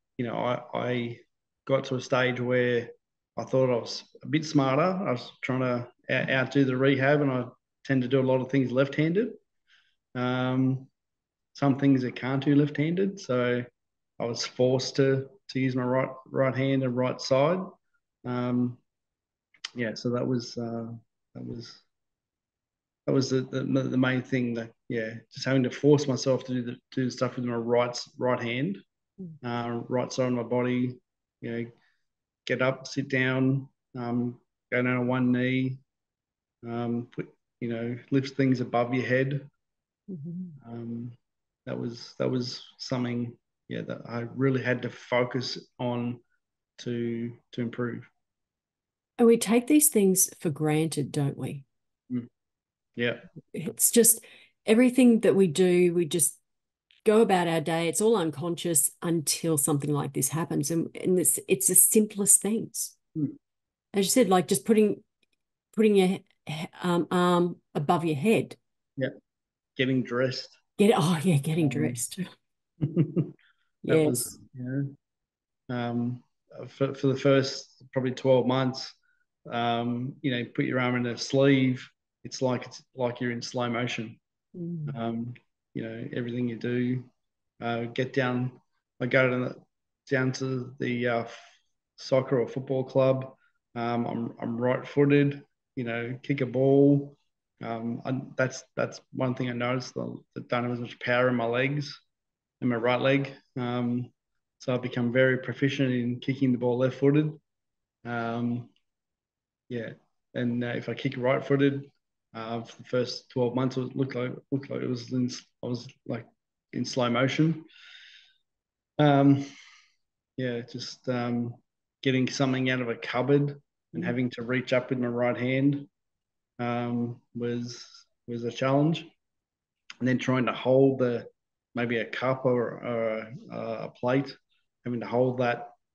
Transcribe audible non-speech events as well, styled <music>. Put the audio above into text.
you know, I, I got to a stage where I thought I was a bit smarter. I was trying to out- outdo the rehab, and I tend to do a lot of things left-handed. Um, some things I can't do left-handed, so I was forced to to use my right right hand and right side. Um, yeah, so that was uh, that was that was the, the, the main thing that yeah, just having to force myself to do the do the stuff with my right right hand, mm. uh, right side of my body. You know, get up, sit down, um, go down on one knee, um, put you know lift things above your head. Mm-hmm. Um, that was that was something yeah that I really had to focus on to to improve. And we take these things for granted, don't we? Mm. Yeah. It's just everything that we do, we just go about our day. It's all unconscious until something like this happens. And, and it's it's the simplest things. Mm. As you said, like just putting putting your um, arm above your head. Yeah. Getting dressed. Get oh yeah, getting dressed. <laughs> <laughs> That yes. was, you know, um, for, for the first probably 12 months, um, you know, put your arm in a sleeve, it's like it's like you're in slow motion. Mm. Um, you know, everything you do, uh, get down. I go to the, down to the uh, soccer or football club. Um, I'm I'm right-footed. You know, kick a ball. Um, I, that's that's one thing I noticed. That don't have as much power in my legs, in my right leg. Um, so I've become very proficient in kicking the ball left-footed. Um, yeah, and uh, if I kick right-footed, uh, for the first 12 months, it looked like looked like it was in, I was like in slow motion. Um, yeah, just um, getting something out of a cupboard and mm. having to reach up with my right hand um, was was a challenge. And then trying to hold the maybe a cup or, or a, a, plate, having to hold that,